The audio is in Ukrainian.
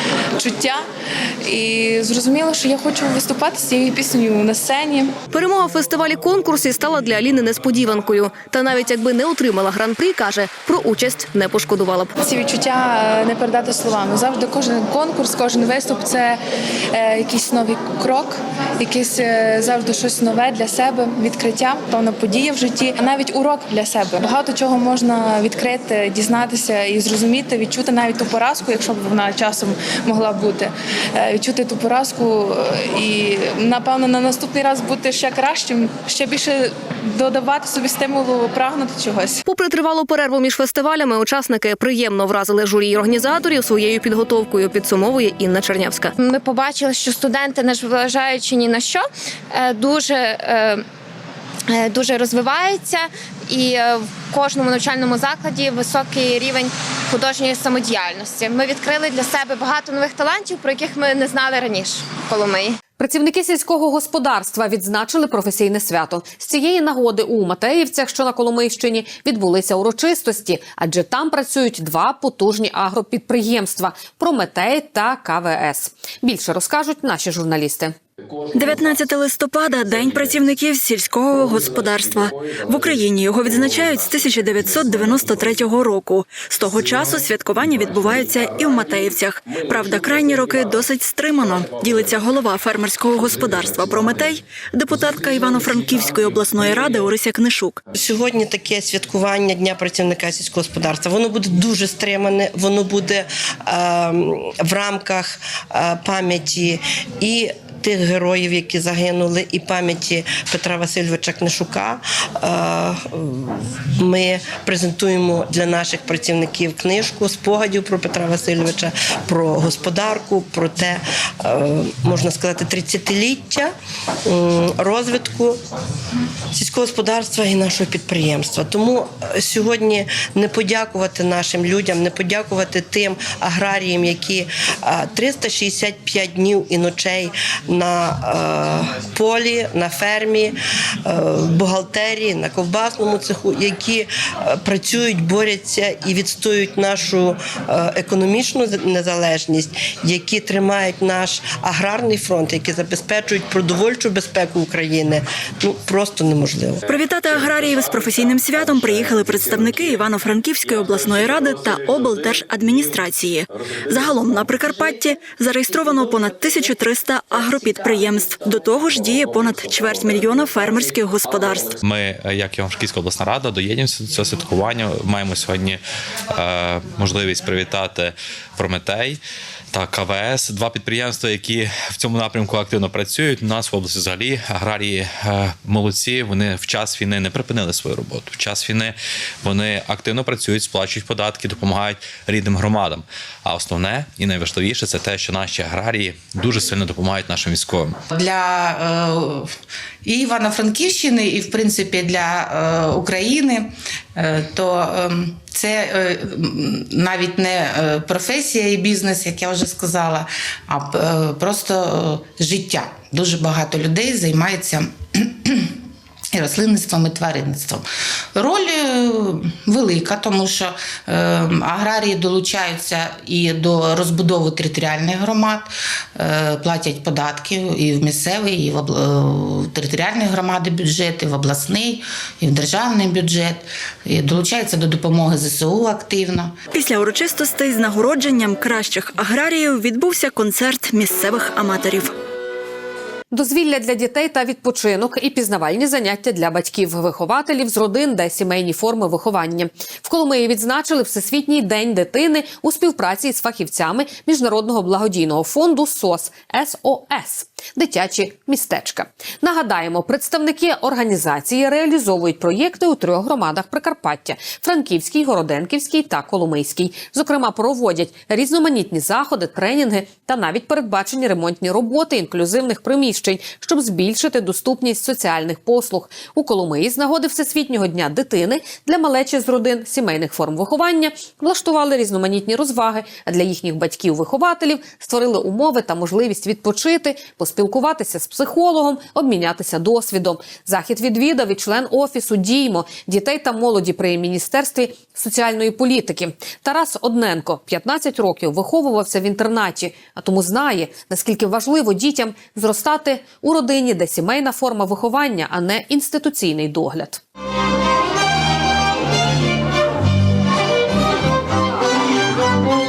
чуття. І зрозуміла, що я хочу виступати з цією піснею на сцені. Перемога в фестивалі конкурсі стала для Аліни несподіванкою. Та навіть якби не отримала гран-прі, каже, про участь не пошкодувала б. Ці відчуття е, не передати словами. Завжди кожен конкурс, кожен виступ це е, якийсь новий крок, якийсь е, завжди щось нове для себе, відкриття, певна подія в житті, а навіть урок для себе. Багато чого можна відкрити, дізнатися і зрозуміти, відчути навіть ту поразку, якщо б вона часом могла бути. Е, Відчути ту поразку і напевно на наступний раз бути ще кращим, ще більше додавати собі стимулу прагнути чогось. Попри тривалу перерву між фестивалями, учасники приємно вразили журі й організаторів своєю підготовкою. Підсумовує Інна Чернявська. Ми побачили, що студенти, не зважаючи ні на що, е, дуже. е, е, Дуже розвиваються, і в кожному навчальному закладі високий рівень художньої самодіяльності. Ми відкрили для себе багато нових талантів, про яких ми не знали раніше в Коломиї. Працівники сільського господарства відзначили професійне свято. З цієї нагоди у Матеївцях, що на Коломийщині, відбулися урочистості, адже там працюють два потужні агропідприємства Прометей та КВС. Більше розкажуть наші журналісти. 19 листопада день працівників сільського господарства в Україні. Його відзначають з 1993 року. З того часу святкування відбуваються і в Матеївцях. Правда, крайні роки досить стримано. Ділиться голова фермерського господарства Прометей, депутатка Івано-Франківської обласної ради Орися Книшук. Сьогодні таке святкування Дня працівника сільського господарства. Воно буде дуже стримане, воно буде е, в рамках е, пам'яті і. Тих героїв, які загинули, і пам'яті Петра Васильовича Книшука, Е, ми презентуємо для наших працівників книжку спогадів про Петра Васильовича, про господарку, про те, е, можна сказати, 30-ліття розвитку сільського господарства і нашого підприємства. Тому сьогодні не подякувати нашим людям, не подякувати тим аграріям, які е, 365 днів і ночей на е, полі, на фермі, е, бухгалтерії, на ковбасному цеху, які е, працюють, борються і відстоюють нашу е, економічну незалежність, які тримають наш аграрний фронт, які забезпечують продовольчу безпеку України. Ну просто неможливо. Привітати аграріїв з професійним святом приїхали представники Івано-Франківської обласної ради та облдержадміністрації. Загалом на Прикарпатті зареєстровано понад 1300 агропідприємств. До того ж діє понад чверть мільйона фермерських господарств. Ми, як Івано-Франківська обласна рада, доєднуємося до цього святкування. Маємо сьогодні е, можливість привітати Прометей. Та КВС два підприємства, які в цьому напрямку активно працюють. У нас в області взагалі аграрії е, молодці. Вони в час війни не припинили свою роботу. В час війни вони активно працюють, сплачують податки, допомагають рідним громадам. А основне і найважливіше це те, що наші аграрії дуже сильно допомагають нашим військовим. для е, і Івано-Франківщини, і в принципі для е, України, е, то е, це е, навіть не е, професія і бізнес, як я вже сказала, а е, просто е, життя. Дуже багато людей займається. І рослинництвом і тваринництвом. Роль е, велика, тому що е, аграрії долучаються і до розбудови територіальних громад, е, платять податки і в місцевий, і в е, в територіальні громади бюджет, і в обласний, і в державний бюджет, і долучаються до допомоги ЗСУ активно. Після урочистостей з нагородженням кращих аграріїв відбувся концерт місцевих аматорів. Дозвілля для дітей та відпочинок і пізнавальні заняття для батьків, вихователів з родин, де сімейні форми виховання. В Коломиї відзначили Всесвітній день дитини у співпраці з фахівцями міжнародного благодійного фонду СОС СОС дитячі містечка. Нагадаємо, представники організації реалізовують проєкти у трьох громадах Прикарпаття: Франківській, Городенківській та Коломийській. Зокрема, проводять різноманітні заходи, тренінги та навіть передбачені ремонтні роботи інклюзивних приміщень, щоб збільшити доступність соціальних послуг. У Коломиї з нагоди Всесвітнього дня дитини для малечі з родин сімейних форм виховання влаштували різноманітні розваги. А для їхніх батьків-вихователів створили умови та можливість відпочити, поспілкуватися з психологом, обмінятися досвідом. Захід відвідав і член офісу Діймо дітей та молоді при міністерстві соціальної політики. Тарас Одненко 15 років виховувався в інтернаті, а тому знає наскільки важливо дітям зростати у родині, де сімейна форма виховання, а не інституційний догляд.